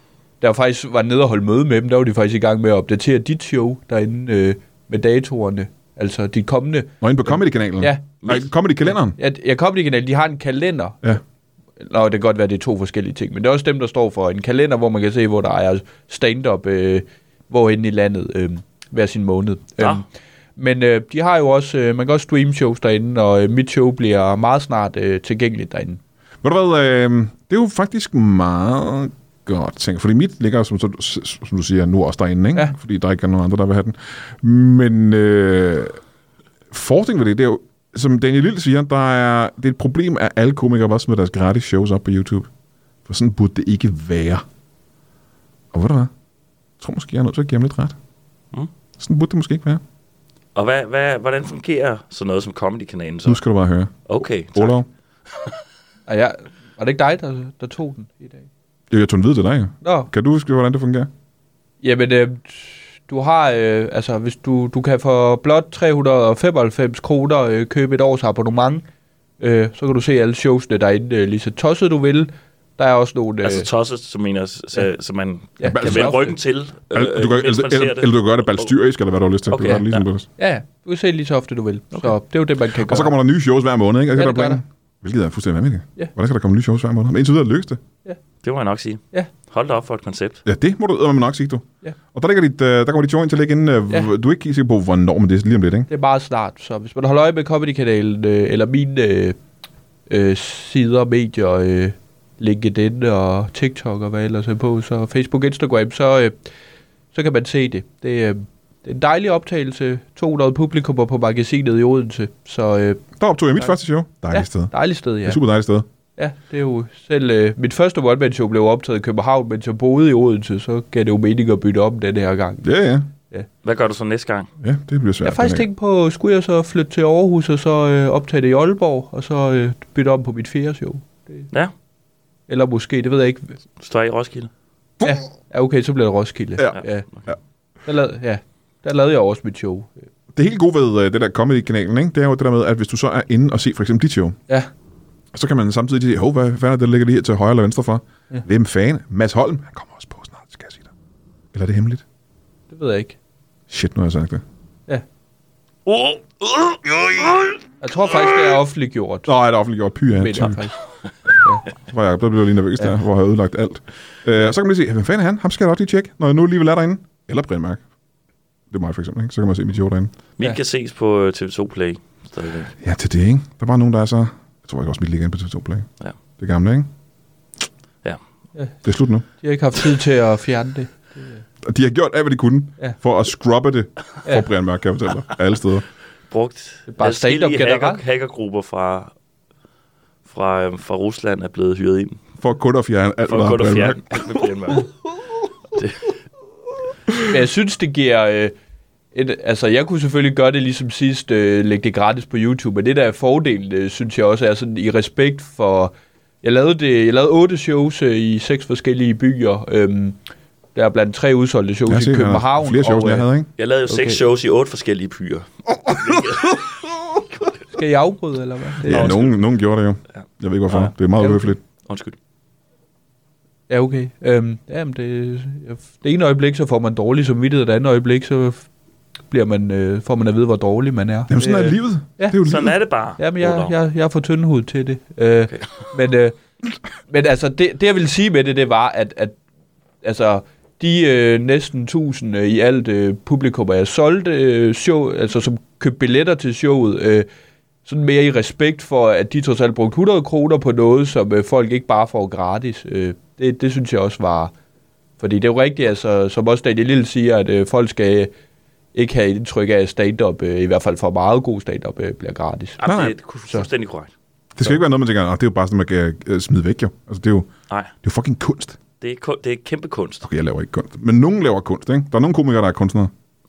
der faktisk var nede og holde møde med dem, der var de faktisk i gang med at opdatere dit show derinde øh, med datorerne. Altså de kommende. Nå, inde på Comedy-kanalen. Ja, Nej, Comedy-kalenderen. ja, ja Comedy-kanalen, de har en kalender, Ja. Nå, det kan godt være, det er to forskellige ting, men det er også dem, der står for en kalender, hvor man kan se, hvor der er stand-up, øh, hvorhenne i landet, øh, hver sin måned. Ja. Øhm, men øh, de har jo også, øh, man kan også streame shows derinde, og øh, mit show bliver meget snart øh, tilgængeligt derinde. Ved du hvad, øh, det er jo faktisk meget godt ting, fordi mit ligger, som, som, som du siger, nu også derinde, ikke? Ja. fordi der ikke er nogen andre, der vil have den. Men øh, fordelen ved det, det er jo, som Daniel Lille siger, der er, det er et problem, at alle komikere bare smider deres gratis shows op på YouTube. For sådan burde det ikke være. Og ved du hvad? Jeg tror måske, jeg er nødt til at give ham lidt ret. Mm. Sådan burde det måske ikke være. Og hvad, hvad, hvordan fungerer sådan noget som Comedy-kanalen Nu så? skal du bare høre. Okay, tak. Olav, Og jeg, var det ikke dig, der, der tog den i dag? jeg tog en vid til dig. jo. Nå, Kan du huske, hvordan det fungerer? jamen, øh, du har, øh, altså, hvis du, du kan for blot 395 kroner øh, købe et års abonnement, øh, så kan du se alle showsene derinde, øh, lige så tosset du vil. Der er også nogle... Øh, Altså tosset, som mener, så, ja. så man Ja, ja, kan altså- vende ryggen til, øh, Al- du kan, altså- mens eller, man ser eller, det. eller, du kan gøre det balstyrisk, eller hvad du har lyst til. Okay, du kan gøre det ligesom ja. du har lyst. Ja, ja. du kan se lige så ofte du vil. Okay. Så det er jo det, man kan gøre. Og så kommer der nye shows hver måned, ikke? Er det Ja, der det gør planer? Hvilket er fuldstændig vanvittigt. Ja. Hvordan skal der komme nye shows hver måned? Men indtil videre lykkes det. Det må jeg nok sige. Ja. Hold da op for et koncept. Ja, det må du eddermame nok sige, du. Ja. Og der, ligger dit, øh, der kommer dit show ind til at ligge inden. øh, Ja. hvor- Du er ikke helt sikker på, hvornår, men det er lige om lidt, ikke? Det er meget snart. Så hvis man holder øje med Comedy-kanalen, øh, eller mine øh, øh, sider, medier, øh, LinkedIn og TikTok og hvad ellers er på, så Facebook Instagram, så, øh, så kan man se det. Det, øh, det er en dejlig optagelse. 200 publikummer på magasinet i Odense. Så øh, Der optog jeg mit første show. Dejligt ja, sted. dejligt sted, Det ja. er et super dejligt sted. Ja, det er jo selv... Øh, mit første one-man-show blev optaget i København, mens jeg boede i Odense, så gav det jo mening at bytte om den her gang. Ja, ja. Hvad gør du så næste gang? Ja, det bliver svært. Jeg har faktisk den her. tænkt på, skulle jeg så flytte til Aarhus og så øh, optage det i Aalborg, og så øh, bytte om på mit fjerde show? Ja, Eller måske, det ved jeg ikke. står jeg i Roskilde? Ja, ja okay, så bliver det Roskilde. Ja. ja. Okay. Der, lavede, ja. der lavede jeg også mit show. Det helt gode ved øh, det der comedy-kanalen, ikke? det er jo det der med, at hvis du så er inde og se for eksempel dit show, Ja. så kan man samtidig sige, hov, hvad fanden er det, der ligger lige her til højre eller venstre for? Ja. Ja. Hvem fan? Mads Holm, han kommer også på snart, skal jeg sige dig. Eller er det hemmeligt? Det ved jeg ikke. Shit, nu har jeg sagt det. Oh, uh, Jeg tror faktisk, det er offentliggjort. Nå, er det offentliggjort pyre? mener jeg Ja, faktisk. hvor jeg der blev jeg lige nervøs ja. der, hvor jeg havde ødelagt alt. Øh, og så kan man lige se, hvem fanden er han? Ham skal jeg nok lige tjekke, når jeg nu alligevel er derinde. Eller Brian Mærk. Det er mig for eksempel, ikke? Så kan man se mit show derinde. Mit Ja. kan ses på øh, TV2 Play. Stadigvæk. Ja, til det, ikke? Der var nogen, der er så... Jeg tror ikke også, mit ligger inde på TV2 Play. Ja. Det gamle, ikke? Ja. Ja. Det er slut nu. De har ikke haft tid til at fjerne det. Og de har gjort alt, hvad de kunne, ja. Ja. for at scrubbe det for ja. Ja. Brian Mørk, kan jeg fortælle dig. Alle steder. Brugt er bare stand-up adskillige hacker, generelt. hackergrupper fra, fra, øh, fra Rusland er blevet hyret ind. For kun at fjerne alt, hvad For kun der at er fjerne fjerne. alt med Brian Mørk. Men jeg synes, det giver... Øh, et, altså, jeg kunne selvfølgelig gøre det ligesom sidst, øh, lægge det gratis på YouTube, men det der er fordelen, øh, synes jeg også er sådan i respekt for... Jeg lavede, det, jeg lavede otte shows øh, i seks forskellige byer. Øhm, der er blandt tre udsolgte shows i København. flere shows, end og, øh, jeg havde, ikke? Jeg lavede jo seks Okay. shows i otte forskellige byer. Skal jeg afbryde, eller hvad? Det, Ja, nogen, nogen gjorde det jo. Ja. Jeg ved ikke, hvorfor. Ja. Det er meget Ja. uhøfligt. Undskyld. Ja, okay. Øhm, jamen, det, det ene øjeblik, så får man dårlig samvittighed, og det andet øjeblik, så bliver man, øh, får man at vide, hvor dårlig man er. Jamen, sådan Øh, er livet. ja, det er jo Sådan livet. er det bare. Jamen, jeg, Olav. jeg, jeg er for tyndhud til det. Øh, okay. Men, øh, men altså, det, det jeg ville sige med det, det var, at, at altså, de øh, næsten tusind øh, i alt øh, publikummer, jeg solgte øh, show, altså som købte billetter til showet, øh, sådan mere i respekt for, at de trods alt brugte 100 kroner på noget, som øh, folk ikke bare får gratis. Øh, det, det synes jeg også var... Fordi det er jo rigtigt, altså, som også Daniel Lille siger, at øh, folk skal øh, ikke have et indtryk af, at stand-up, øh, i hvert fald for meget god stand-up, øh, bliver gratis. Jamen, Nej, det er fuldstændig korrekt. Det skal ikke være noget, man tænker, "Nå, det er jo bare sådan, man kan øh, smide væk, jo. Altså, det er jo, Nej, det er jo fucking kunst. det er, kun, det er kæmpe kunst. Okay, jeg laver ikke kunst. Men nogen laver kunst, ikke? Der er nogle komikere, der er kunstnere.